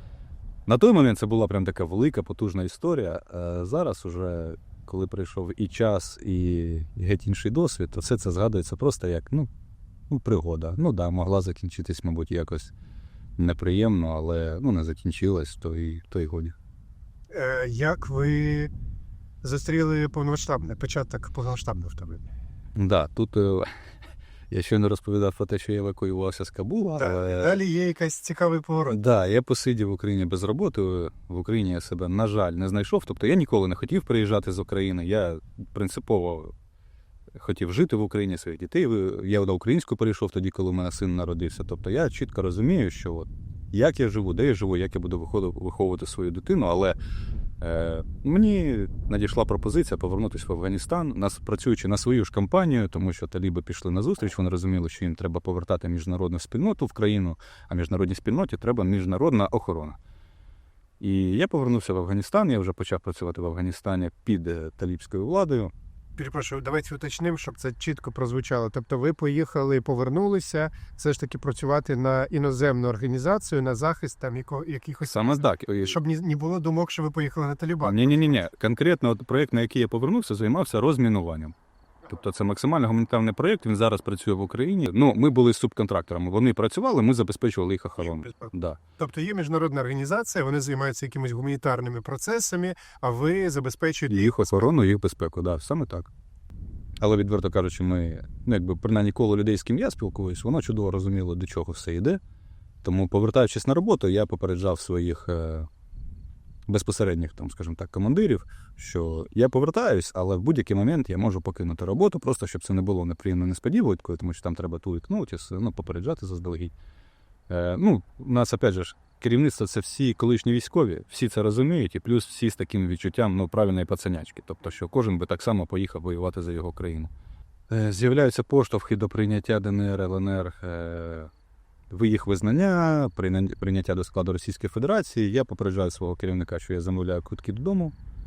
на той момент це була прям така велика, потужна історія. А зараз, уже, коли прийшов і час, і геть інший досвід, то все це згадується просто як ну, ну, пригода. Ну да, могла закінчитись, мабуть, якось неприємно, але ну, не закінчилась, то і, то і годі. Е, Як ви зустріли повномасштабне, початок повномасштабного вторгнення? Да, тут е, я щойно розповідав про те, що я евакуювався з Кабула. Так, але... Далі є якийсь цікавий поворот. Да, я посидів в Україні без роботи. В Україні я себе, на жаль, не знайшов. Тобто я ніколи не хотів приїжджати з України. Я принципово хотів жити в Україні своїх дітей. Я до українську перейшов тоді, коли у мене син народився. Тобто я чітко розумію, що от, як я живу, де я живу, як я буду виховувати свою дитину, але. Е, мені надійшла пропозиція повернутися в Афганістан, нас працюючи на свою ж компанію, тому що таліби пішли на зустріч. Вони розуміли, що їм треба повертати міжнародну спільноту в країну, а міжнародній спільноті треба міжнародна охорона. І я повернувся в Афганістан. Я вже почав працювати в Афганістані під е, талібською владою. Перепрошую, давайте уточнимо, щоб це чітко прозвучало. Тобто, ви поїхали, повернулися, все ж таки працювати на іноземну організацію на захист там яко, якихось Саме так. Щоб ні, не було думок, що ви поїхали на Талібан. Ні, ні, ні, ні. Конкретно от проект, на який я повернувся, займався розмінуванням. Тобто це максимально гуманітарний проєкт. Він зараз працює в Україні. Ну, ми були субконтракторами. Вони працювали, ми забезпечували їх охорону. Да. Тобто є міжнародна організація, вони займаються якимись гуманітарними процесами, а ви забезпечуєте Їх охорону, їх безпеку, да, саме так. Але відверто кажучи, ми, ну якби принаймні коло людей, з ким я спілкуюсь, воно чудово розуміло, до чого все йде. Тому, повертаючись на роботу, я попереджав своїх е, безпосередніх, там, скажімо так, командирів, що я повертаюсь, але в будь-який момент я можу покинути роботу, просто щоб це не було неприємно несподіванкою, тому що там треба ту ікнути, ну, попереджати заздалегідь. Е, ну, у нас, опять же, керівництво це всі колишні військові, всі це розуміють, і плюс всі з таким відчуттям ну, правильної пацанячки. Тобто, що кожен би так само поїхав воювати за його країну. Е, З'являються поштовхи до прийняття ДНР, ЛНР, е, в їх визнання, прийня- прийняття до складу Російської Федерації. Я попереджаю свого керівника, що я замовляю квитки додому.